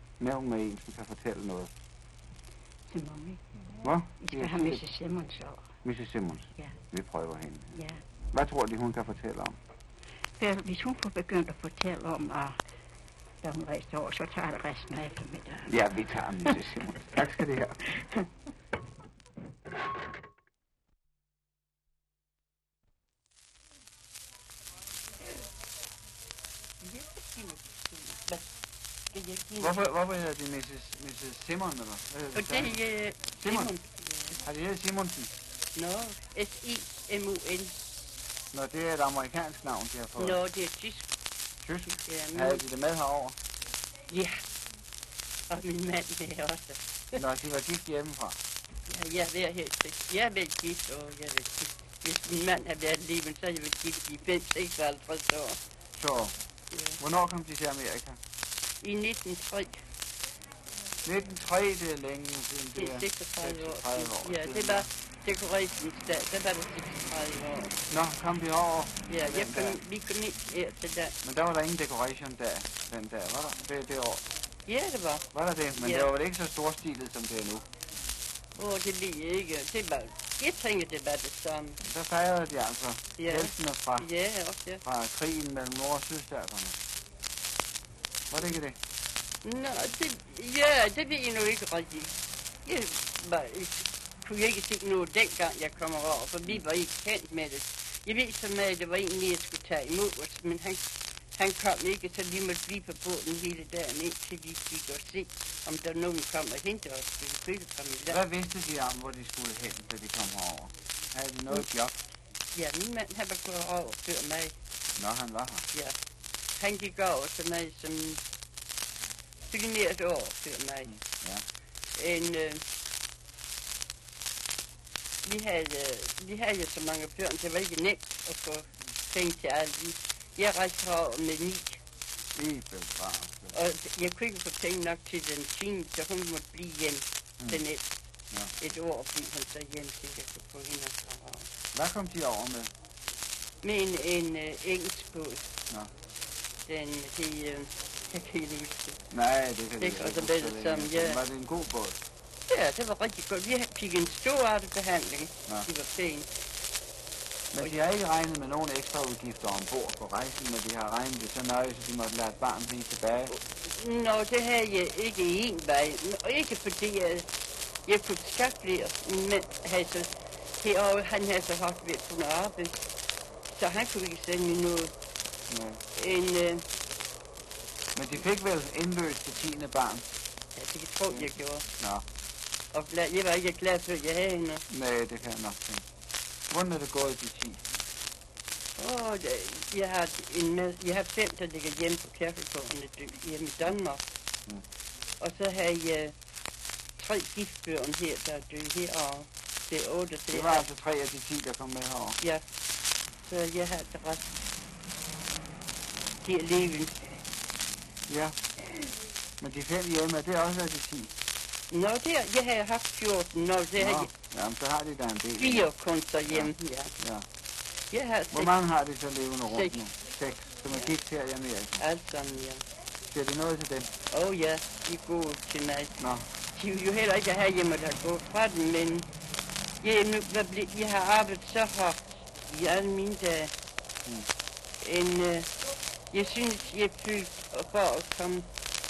Nævn med en, som kan fortælle noget. Simon, Hvad? vi skal have Mrs. Simmons over. Mrs. Simmons. Ja. Vi prøver hende. Ja. Hvad tror de, hun kan fortælle om? Vel, hvis hun får begyndt at fortælle om, at da hun rejste over, så tager det resten af eftermiddagen. Ja, vi tager Mrs. Simmons. tak skal det have. Hvorfor, hvorfor hedder de Mrs. Mrs. Simon, eller? Hvad hedder det? det er Simon. Simon. Har de heddet Simonsen? Nå, S-I-M-O-N. Nå, det er et amerikansk navn, de har fået. Nå, det er tysk. Tysk. Ja, Havde men, de det med herover? ja. Og min mand med også. Nå, de var gift hjemmefra. Ja, jeg er helt sikkert. Jeg er vel gift, og jeg er gift. Hvis min mand har været livet, så er jeg vel gift i 5-56 år. Så, Ja. hvornår kom de til Amerika? I 1903, 1903, det er længe siden. det er 36 år. 36 år Ja, siden, det var dekorationens dag. Der var det 36 år. Nå, kom de over. Ja, jeg kom, vi kom ind her til dag. Men der var der ingen decoration der, den der, var der? Det, det år. Ja, det var. Var der det? Men Ja. det var vel ikke så storstilet, som det er nu. Åh, det lige ikke. Det var, jeg tænkte, det var det samme. Der fejrede de altså Ja, heltene fra, ja, også ja. fra krigen mellem Nord- og Sydstaterne. Var det ikke det? Nå, det, ja, det ved jeg nu ikke rigtigt. Jeg var, jeg kunne ikke se noget dengang, jeg kom over, for vi var ikke kendt med det. Jeg ved så med, at det var en, jeg skulle tage imod os, men han, han kom ikke, så vi måtte blive på båden hele dagen, indtil vi fik at se, om der nogen kom og hente os, vi kunne komme i land. Hvad vidste de om, hvor de skulle hen, da de kom herover? Havde de noget job? Ja, min mand, han var gået over før mig. Nå, han var her. Ja. Han gik over til mig som signeret år før mig. Ja. En, øh, vi, havde, øh, vi havde jo så mange børn, det var ikke nemt at få penge til alt. Jeg rejste herover med ni, Belgrad. og jeg kunne ikke få penge nok til den time, så hun måtte blive hjemme Mm. til net. Ja. Et år blev hun så hjem til, at jeg kunne få hende herover. Hvad kom de over med? Med en, en øh, engelsk båd. Nå. Den hed, øh, jeg kan ikke huske det. Nej, det kan de Ikke, og så huske det siden. ja. Var det en god båd? Ja, det var rigtig godt. Vi fik en stor behandling. Nå. De var pæne. Men de har ikke regnet med nogen ekstra udgifter ombord på rejsen, men de har regnet det så nøje, så de måtte lade et barn blive tilbage. Nå, det havde jeg ikke i en vej. Og ikke fordi jeg, jeg kunne skaffe flere. Min mand havde så, herovre, han havde så haft ved at kunne arbejde. Så han kunne ikke sende mig noget. Ja. En, øh, Men de fik vel indløst det 10. barn? Ja, det kan tro, jeg gjorde. Nå, Og jeg var ikke glad for, at jeg havde hende. nej, det kan jeg nok tænke. Hvordan er det gået, de 10? Åh, det- jeg har en med, jeg har fem, der ligger hjemme på kirkegården hjemme i Danmark. Mm. Og så har jeg tre giftbørn her, der er døde her, og det er otte, det Det var altså tre af de 10, der kom med herover. Ja, så jeg har det ret. Er levende. Ja. Men de fem hjemme, det er også af de 10. Nå, det er, jeg har haft 14, nå, det har Nå, jeg jamen, så har de da en del. fire kunster hjemme, ja. Ja. Jeg har Hvor mange har de så levende rundt nu? Seks. Som er gift her i Amerika. alt sammen, ja. Ser de noget til dem? Åh oh, ja, de er gode til mig. Nå, De vil jo heller ikke have hjemme, der går fra den, men jeg, nu, hvad ble, jeg har arbejdet så hårdt i alle mine dage. Mm. En, øh, jeg synes, jeg følte for at komme